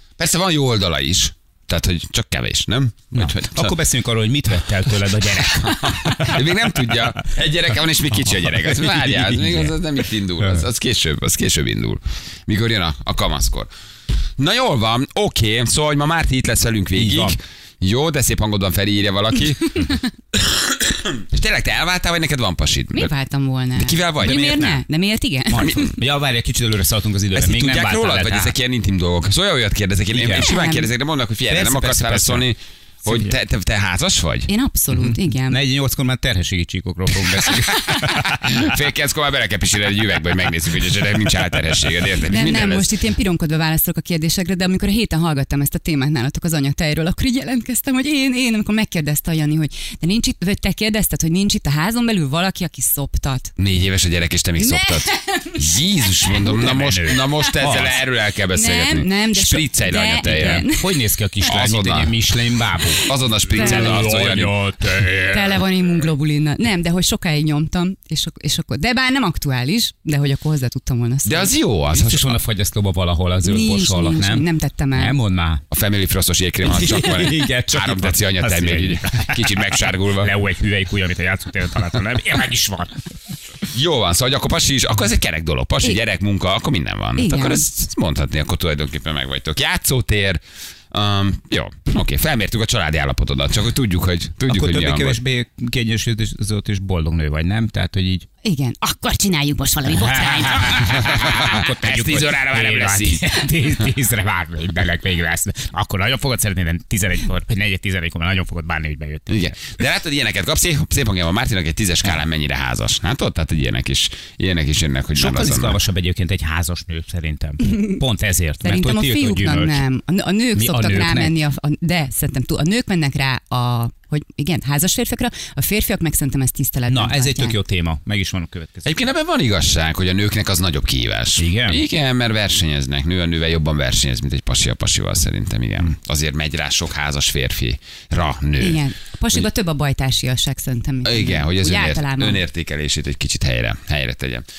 Persze van jó oldala is, tehát hogy csak kevés, nem? na. Úgyhogy- akkor beszéljünk arról, hogy mit vett el tőled a gyerek. Ő még nem tudja. Egy gyereke van, és még kicsi a gyerek. Az várjál, az, még az, az nem itt indul. Az, az, később, az később indul. Mikor jön a, a kamaszkor. Na jól van, oké, szóval hogy ma Márti itt lesz velünk Így végig. van. Jó, de szép hangodban Feri írja valaki. és tényleg te elváltál, vagy neked van pasid? mi váltam volna. De kivel vagy? De De miért, miért ne? De miért igen? Ja, várj, egy kicsit előre szaladtunk az időben. Ezt Még így nem tudják váltál Hát, rólad, le, vagy tehát. ezek ilyen intim dolgok? Szóval olyat kérdezek, én, én Igen. simán Nem. kérdezek, de mondanak, hogy figyelj, Persze, nem akarsz persze, persze. válaszolni, hogy te, Szívügyek. te, te házas vagy? Én abszolút, igen. 48-kor már terhességi csíkokról fogunk beszélni. Fél kezdkor már belekepisíted egy üvegbe, hogy megnézzük, hogy esetleg nincs álterhességed, érted? Nem, Minden nem, lesz. most itt én pironkodva válaszolok a kérdésekre, de amikor a héten hallgattam ezt a témát nálatok az anyatejről, akkor így jelentkeztem, hogy én, én, amikor megkérdezte a Jani, hogy de nincs itt, vagy te kérdezted, hogy nincs itt a házon belül valaki, aki szoptat. Négy éves a gyerek, és te még Nem. szoptad. Jézus, mondom, na most, na most ezzel Az. erről el kell beszélgetni. Nem, nem, de so- Spriccelj le de anyatejjel. igen. Hogy néz ki a kislány, mint Azonnal. egy Michelin bábú? Azonnal spriccelj le Nem. arcol, Jani. Tele van immunglobulinnal. Nem, de hogy sokáig nyomtam, és, ak- és akkor, de bár nem aktuális, de hogy akkor hozzá tudtam volna De szólni. az jó, az Biztos has- van a fagyasztóba valahol az ő nincs, borsa alatt, nincs, nem? nem tettem el. Nem mondd már. a Family Frostos jégkrém, ha csak van Igen, egy csak három itt van. deci anyatej, Azt még igen. így kicsit megsárgulva. Leó egy hüvelykúj, amit a játszótéren találtam, nem? Én meg is van. Jó van, szóval hogy akkor pasi is, akkor ez egy kerek dolog. Pasi, Igen. gyerek, munka, akkor minden van. Hát Igen. akkor ezt mondhatni, akkor tulajdonképpen meg vagytok. Játszótér, Um, jó, oké, felmértük a családi állapotodat, csak hogy tudjuk, hogy tudjuk, hogy Akkor mi többé a hang. kevésbé kiegyensúlyozott és boldog nő vagy, nem? Tehát, hogy így Igen, akkor csináljuk most valami botrányt. Akkor tegyük, Ezt tíz hogy órára már nem négy lesz van. így. Tíz- Tízre már mindenek végre lesz. Akkor nagyon fogod szeretni, de 11-kor, vagy 4-11-kor már nagyon fogod bánni, hogy bejött. Igen. De látod, ilyeneket kapsz, szép, szép hangja van Mártinak egy tízes skálán mennyire házas. Látod? Tehát hogy ilyenek is, ilyenek is jönnek, hogy Sokkal nem lazon. izgalmasabb egyébként egy házas nő szerintem. Pont ezért. Szerintem a mert hogy tiltott fiúknak gyümölcs. nem. A, nő- a nők Mi, a Mi, szoktak nőknek? rámenni, a, a, de szerintem tú- a nők mennek rá a hogy igen, házas férfiakra, a férfiak meg szerintem ezt tiszteletben Na, ez egy tartják. tök jó téma. Meg is van a következő. Egyébként ebben van igazság, hogy a nőknek az nagyobb kihívás. Igen? Igen, mert versenyeznek. Nő a nővel jobban versenyez, mint egy pasi a pasival szerintem, Hm. igen. Azért megy rá sok házas férfira nő. Igen. A pasiba több a bajtársiasság szerintem. mint a Igen, nő. hogy az Úgy önért, általában. önértékelését egy kicsit helyre, helyre tegye.